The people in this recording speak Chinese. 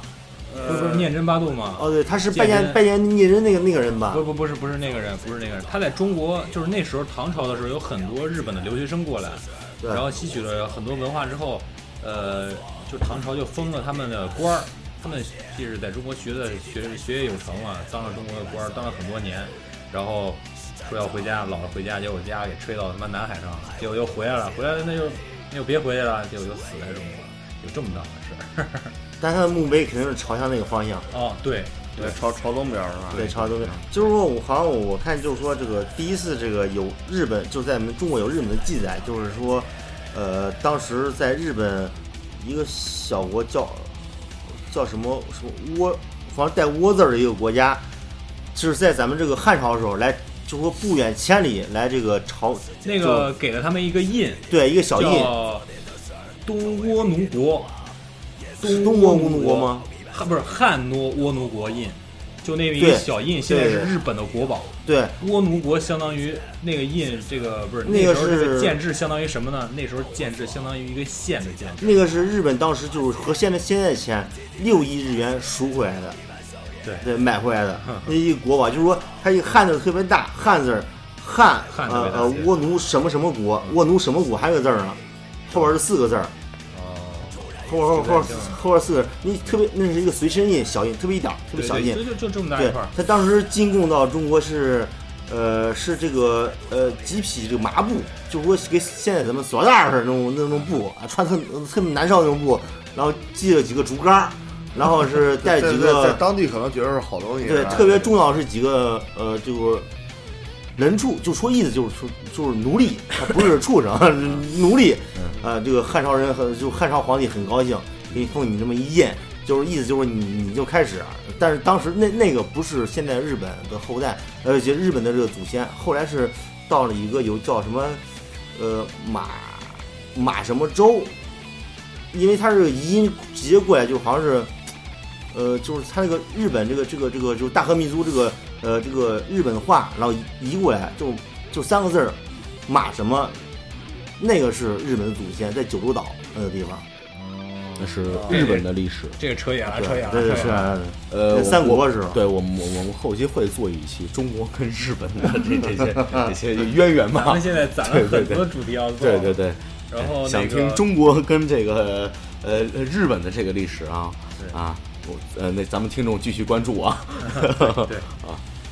不是不是念真八度吗？哦，对，他是拜鉴见真拜见聂真那个那个人吧不？不不是不是那个人，不是那个人，他在中国就是那时候唐朝的时候，有很多日本的留学生过来，对然后吸取了很多文化之后，呃，就唐朝就封了他们的官儿，他们即使在中国学的学学业有成嘛，当了中国的官儿，当了很多年，然后说要回家，老了回家，结果家给吹到他妈南海上了，结果又回来了，回来了那就那就别回去了，结果就死在中国了，有这么档子事儿。 但他的墓碑肯定是朝向那个方向。哦，对对对，朝朝东边儿是吧？对，朝东边，就是说，我好像我看就是说，这个第一次这个有日本，就是在我们中国有日本的记载，就是说，呃，当时在日本一个小国叫叫什么什么倭，好像带倭字儿的一个国家，就是在咱们这个汉朝的时候来，就说不远千里来这个朝那个给了他们一个印，就对一个小印，叫东倭奴国，是东东倭倭奴国吗？汉不是汉倭倭奴国印，就那一对个小印，现在是对日本的国宝。对，倭奴国相当于那个印，这个不是那个时候这是个建制相当于什么呢？那时候建制相当于一个县的建制。那个是日本当时就是和现在现在钱六亿日元赎回来的，对嗯对，买回来的那一个国宝，就是说它一个汉字特别大，汉字儿汉汉特呃别大呃写的嗯倭奴什么什么国，倭奴什么国还有个字儿呢，后边是四个字儿，哦，后边后就边后边在这儿后边四个字儿，你特别那是一个随身印，小印特别一点儿，特别对小对，印就，就就这么大一对块儿，。它当时进贡到中国是。呃，是这个呃几匹这个麻布，就是说跟现在咱们塑料袋儿似的那种那种布啊，穿特特别难受那种布，然后系了几个竹竿儿，然 后是带在几在在个当地可能觉得是好东西，啊对是，吧特别重要是几个呃，这个人畜，就说意思就是说就是奴隶，他不是 畜生，奴隶。嗯呃，这个汉朝人很，就汉朝皇帝很高兴，给你封你这么一印，就是意思就是你你就开始。但是当时那那个不是现在日本的后代，呃，就日本的这个祖先，后来是到了一个有叫什么呃马马什么州，因为它是移音直接过来，就好像是。呃，就是他那个日本这个这个这个就是大和民族这个呃这个日本话，然后移过来就就三个字儿，马什么，那个是日本的祖先，在九州岛那个地方，那是日本的历史。这个扯远了，扯远了，对对扯是远了。啊，呃，那三我国是吧对我们，我我们后期会做一期中国跟日本的这 这些这些渊源咱吧们。现在攒对了对很多主题要做，对对对，然后那想听个中国跟这个呃日本的这个历史啊对啊，我呃那咱们听众继续关注啊。 对啊，